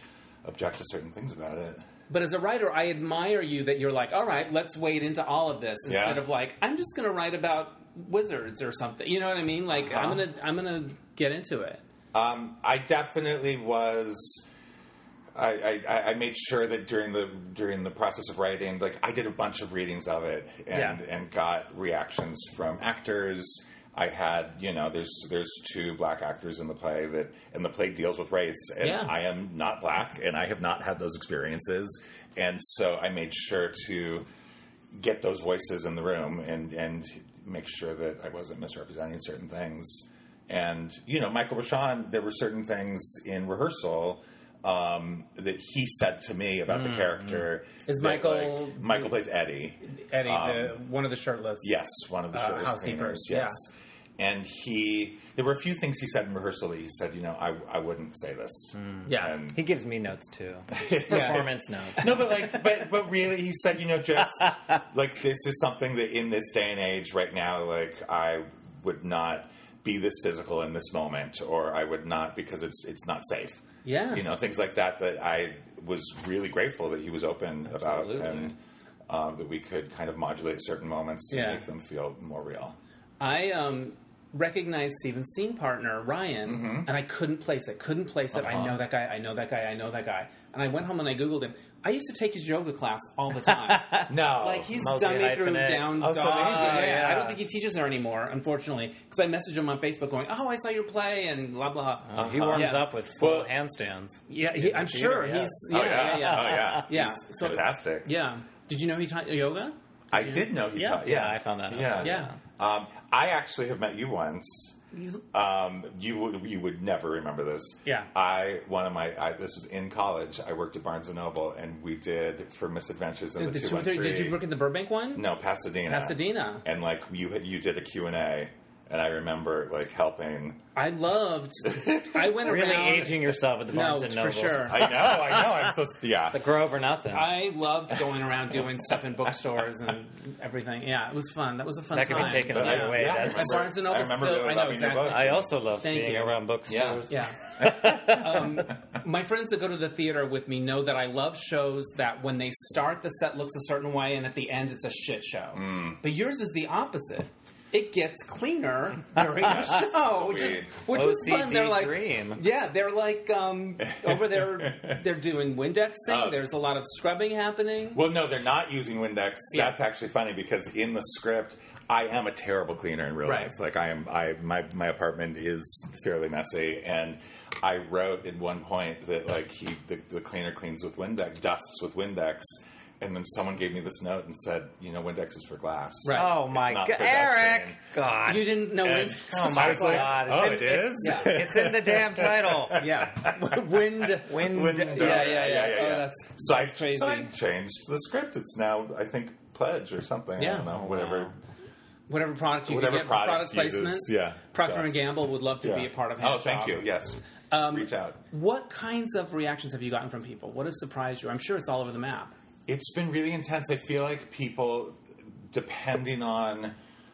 object to certain things about it, But as a writer, I admire you that you're like, all right, let's wade into all of this Yeah. instead of like, I'm just going to write about wizards or something. You know what I mean? Like, I'm Uh-huh. gonna, I'm gonna get into it. Um, I definitely was. I, I- I, I made sure that during the during the process of writing, like I did a bunch of readings of it and Yeah. and got reactions from actors. I had you know there's there's two black actors in the play that and the play deals with race and Yeah. I am not black and I have not had those experiences and so I made sure to get those voices in the room and and make sure that I wasn't misrepresenting certain things. And you know, Michael Rashan, there were certain things in rehearsal um, that he said to me about the character. Mm-hmm. Is that, Michael- like, Michael plays Eddie? Eddie, the, Um, one of the shirtless. Yes, one of the Uh, shirtless housekeepers, cleaners, Yes. And he, there were a few things he said in rehearsal that he said, you know, I, I wouldn't say this. Yeah. And He gives me notes too. Performance notes. no, but like, but but really, he said, you know, just like this is something that in this day and age, right now, like I would not be this physical in this moment, or I would not because it's it's not safe. Yeah. you know, things like that. That I was really grateful that he was open Absolutely. about and. Um, that we could kind of modulate certain moments and Yeah. make them feel more real. I um, recognized Steven's scene partner, Ryan, and I couldn't place it. Couldn't place it. I Mm-hmm. Uh-huh. know that guy. I know that guy. I know that guy. And I went home and I Googled him. I used to take his yoga class all the time. No, Like he's Mostly done me through hyphenate. down Oh, dog. it's amazing. Yeah, Yeah. I don't think he teaches her anymore, unfortunately, because I messaged him on Facebook going, "Oh, I saw your play," and blah blah. Oh, He warms Uh-huh. Yeah. up with full Well- handstands. yeah, he, I'm theater, sure yeah. he's. Yeah, oh yeah, yeah, yeah. oh yeah, Yeah. He's So- fantastic. Yeah. Did you know he taught yoga? I did know he Yeah. taught. Yeah. Yeah, I found that out. Yeah, Yeah. Um, I actually have met you once. Um, you would you would never remember this. Yeah. I one of my I, this was in college. I worked at Barnes and Noble, and we did for Misadventures in the, Did, two one three. did you work at the Burbank one? No, Pasadena. Pasadena. And like you had- you did a Q and A, and I remember like helping. I loved. I went Really around. aging yourself at the No, Barnes and for Noble. sure. I know, I know. I'm so yeah. The Grove or nothing. I loved going around doing stuff in bookstores and everything. Yeah, it was fun. That was a fun That could time. be taken But I- another way. yeah, I That's- remember- Barnes and Noble I remember still- I really know, loving your exactly. book. I also love Thank being you. around bookstores. Yeah. um, my friends that go to the theater with me know that I love shows that when they start, the set looks a certain way, and at the end, it's a shit show. Mm. But yours is the opposite. It gets cleaner during the show, which, is, Weird. which was fun. OCD They're like, dream. yeah, they're like um, over there. They're doing Windexing. Oh. There's a lot of scrubbing happening. Well, no, they're not using Windex. Yeah. That's actually funny because in the script, I am a terrible cleaner in real Right. life. Like I am, I my my apartment is fairly messy, and I wrote at one point that like he the, the cleaner cleans with Windex, dusts with Windex. and then someone gave me this note and said, you know, Windex is for glass. Right. Oh It's my not god, for Eric! Dustin. God, You didn't know And wind. Oh so my I was like, God. oh, It's it in- is. yeah. it's in the damn title. Yeah, wind. Wind. Wind- yeah, yeah, yeah. Oh, that's- so I, crazy. so I changed the script. It's now, I think, pledge or something. I Yeah. don't know, whatever, Whatever product you whatever can get, product, product, uses- placement. Yeah, Procter does. and Gamble would love to Yeah. be a part of. Oh, Hand thank Job. you. Yes, reach out. What kinds of reactions have you gotten from people? What has surprised you? I'm sure it's all over the map. it's been really intense. I feel like people, depending on